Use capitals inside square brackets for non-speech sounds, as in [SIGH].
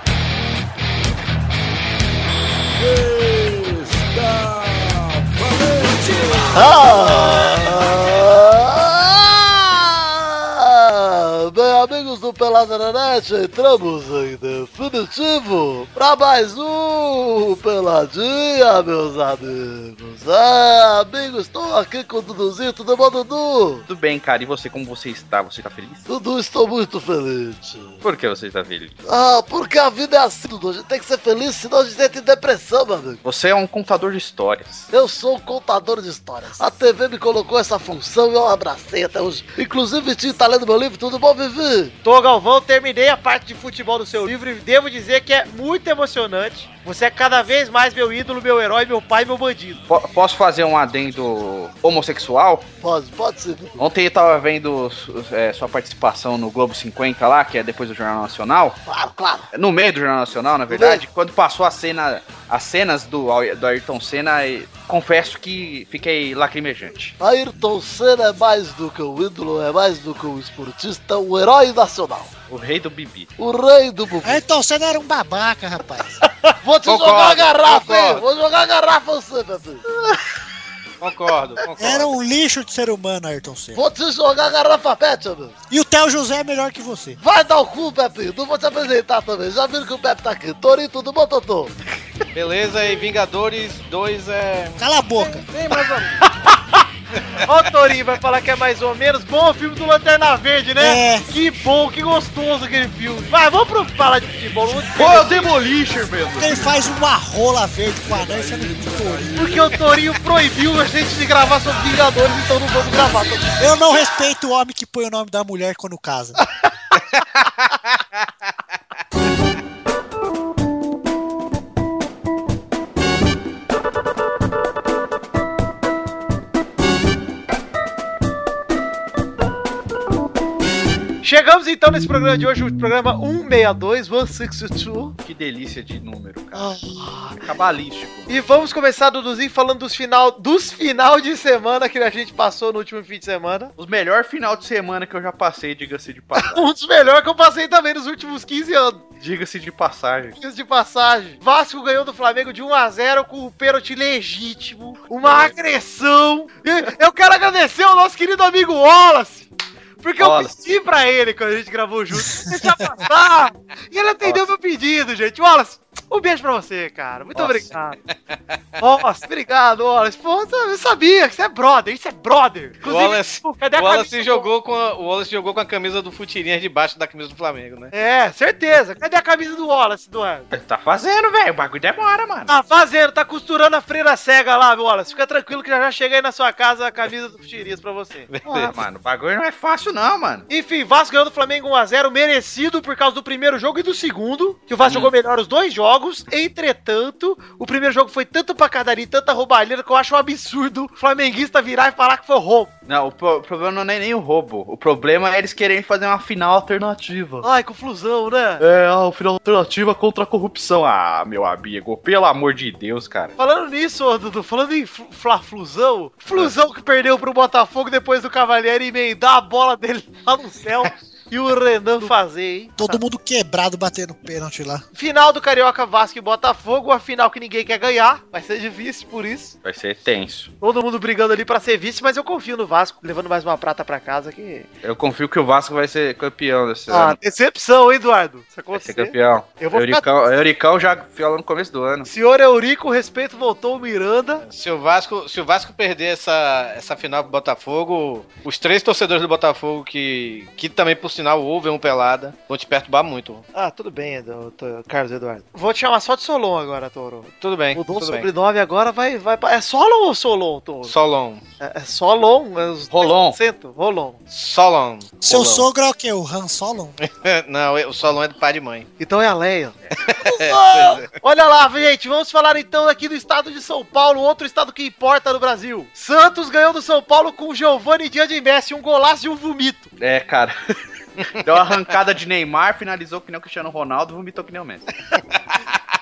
Está valente! Ah! Bem, amigos do Pelada na Net, entramos em definitivo para mais um Peladinha, meus amigos. Ah, amigos, estou aqui com o Duduzinho, tudo bom, Dudu? Tudo bem, cara. E você, como você está? Você tá feliz? Dudu, estou muito feliz. Por que você está feliz? Ah, porque a vida é assim, Dudu. A gente tem que ser feliz, senão a gente entra em depressão, meu amigo. Você é um contador de histórias. Eu sou um contador de histórias. A TV me colocou essa função e eu abracei até hoje. Inclusive, Tim tá lendo meu livro, tudo bom, Vivi? Tô Galvão, terminei a parte de futebol do seu livro e devo dizer que é muito emocionante. Você é cada vez mais meu ídolo, meu herói, meu pai, [LAUGHS] meu bandido. Po- posso fazer um adendo homossexual? Pode, pode ser. Ontem eu tava vendo su- é, sua participação no Globo 50 lá, que é depois do Jornal Nacional. Claro, claro. No meio do Jornal Nacional, na verdade. Quando passou a cena, as cenas do, Al- do Ayrton Senna, e- confesso que fiquei lacrimejante. Ayrton Senna é mais do que um ídolo, é mais do que um esportista, um herói nacional. O rei do Bibi. O rei do bubu. Ayrton Senna era um babaca, rapaz. Vou te Concordo, jogar a garrafa, hein? concordo. Vou jogar a garrafa em você, meu filho. Concordo, Era um lixo de ser humano, Ayrton Senna. Vou te jogar a garrafa pet, meu. E o Theo José é melhor que você. Vai dar o cu, Pepe. Não vou te apresentar também. Já viram que o Pepe tá aqui. Torinho, tudo bom, Totô? Beleza, e Vingadores 2 é. Cala a boca. Ó, o Torinho vai falar que é mais ou menos. Bom o filme do Lanterna Verde, né? É. Que bom, que gostoso aquele filme. Vai, vamos pro falar de futebol. não vou- Pô, é o Demolition, meu! Ele faz uma rola verde com anel e chama ele de Torinho. Porque o Torinho proibiu a gente de gravar sobre Vingadores, então não vamos gravar. Eu não respeito o homem que põe o nome da mulher quando casa. Chegamos então nesse programa de hoje, o programa 162, 162. Que delícia de número, cara. Ah, Cabalístico. E vamos começar, Duduzinho, falando dos final, dos final de semana que a gente passou no último fim de semana. O melhor final de semana que eu já passei, diga-se de passagem. Um dos melhores que eu passei também nos últimos 15 anos. [LAUGHS] diga-se de passagem. Dias de passagem. Vasco ganhou do Flamengo de 1x0 com um pênalti legítimo. Uma É. agressão. E eu quero agradecer ao nosso querido amigo Wallace. Porque Wallace. eu pedi pra ele quando a gente gravou junto. Deixa passar. E ele atendeu meu pedido, gente. Wallace, um beijo pra você, cara. Muito Nossa. obrigado. Nossa, obrigado, Wallace. Pô, eu sabia que você é brother. Isso é brother. O Wallace, pô, o Wallace camisa? jogou com a, o Wallace jogou com a camisa do Futirinhas debaixo da camisa do Flamengo, né? É, certeza. Cadê a camisa do Wallace, Eduardo? Tá fazendo, velho. O bagulho demora, mano. [LAUGHS] Tá fazendo, tá costurando a freira cega lá, Wallace. Fica tranquilo que já já chega aí na sua casa a camisa do Futirias pra você. Ah, Ah, mano, o bagulho não é fácil, não, mano. Enfim, Vasco ganhou do Flamengo 1x0, merecido por causa do primeiro jogo e do segundo, que o Vasco jogou melhor os dois jogos. Entretanto, o primeiro jogo foi tanta pacadaria e tanta roubalheira que eu acho um absurdo o flamenguista virar e falar que foi roubo. Não, o, pro- o problema não é nem o roubo. O problema é eles quererem fazer uma final alternativa. Ai, confusão, né? É, a final alternativa contra a corrupção. Ah, meu amigo, pelo amor de Deus, cara. Falando nisso, ô, Dudu, falando em flu- fla flusão, flusão que perdeu pro Botafogo depois do Cavalieri emendar a bola dele lá no [LAUGHS] céu e o Renan fazer, hein? Todo mundo quebrado batendo pênalti lá. Final do Carioca Vasco e Botafogo, a final que ninguém quer ganhar. Vai ser difícil por isso. Vai ser tenso. Todo mundo brigando ali pra ser vice, mas eu confio no Vasco, levando mais uma prata pra casa que. Eu confio que o Vasco vai ser campeão desse Ah, ano. decepção, hein, Eduardo? Se Vai ser acontecer. campeão. Eu vou ficar- Euricão, Euricão já falou no começo do ano. Senhor Eurico, respeito voltou o Miranda. Se o Vasco, se o Vasco perder essa, essa final pro Botafogo, os três torcedores do Botafogo que, que também por sinal ouvem um pelada, vão te perturbar muito. Ah, tudo bem, Edu- Edu- Carlos Eduardo. Vou te chamar só de Solon agora, Toro. Tudo bem. Mudou o tudo bem. sobrenome agora, vai, vai. pra- É Solon ou Solon, Toro? Solon. É, é Solon, é os Rolon. acento, Rolon. Solon. Seu Solon. sogro é o quê? O Han Solo? Não, o Solon é do pai de mãe. Então é [LAUGHS] a Leia. É, Olha lá, gente, vamos falar então aqui do estado de São Paulo, outro estado que importa no Brasil. Santos ganhou do São Paulo com o Giovanni Dias de Messi, um golaço e um vomito. É, [LAUGHS] cara. Deu uma arrancada de Neymar, finalizou que nem o Cristiano Ronaldo, vomitou que nem o Messi.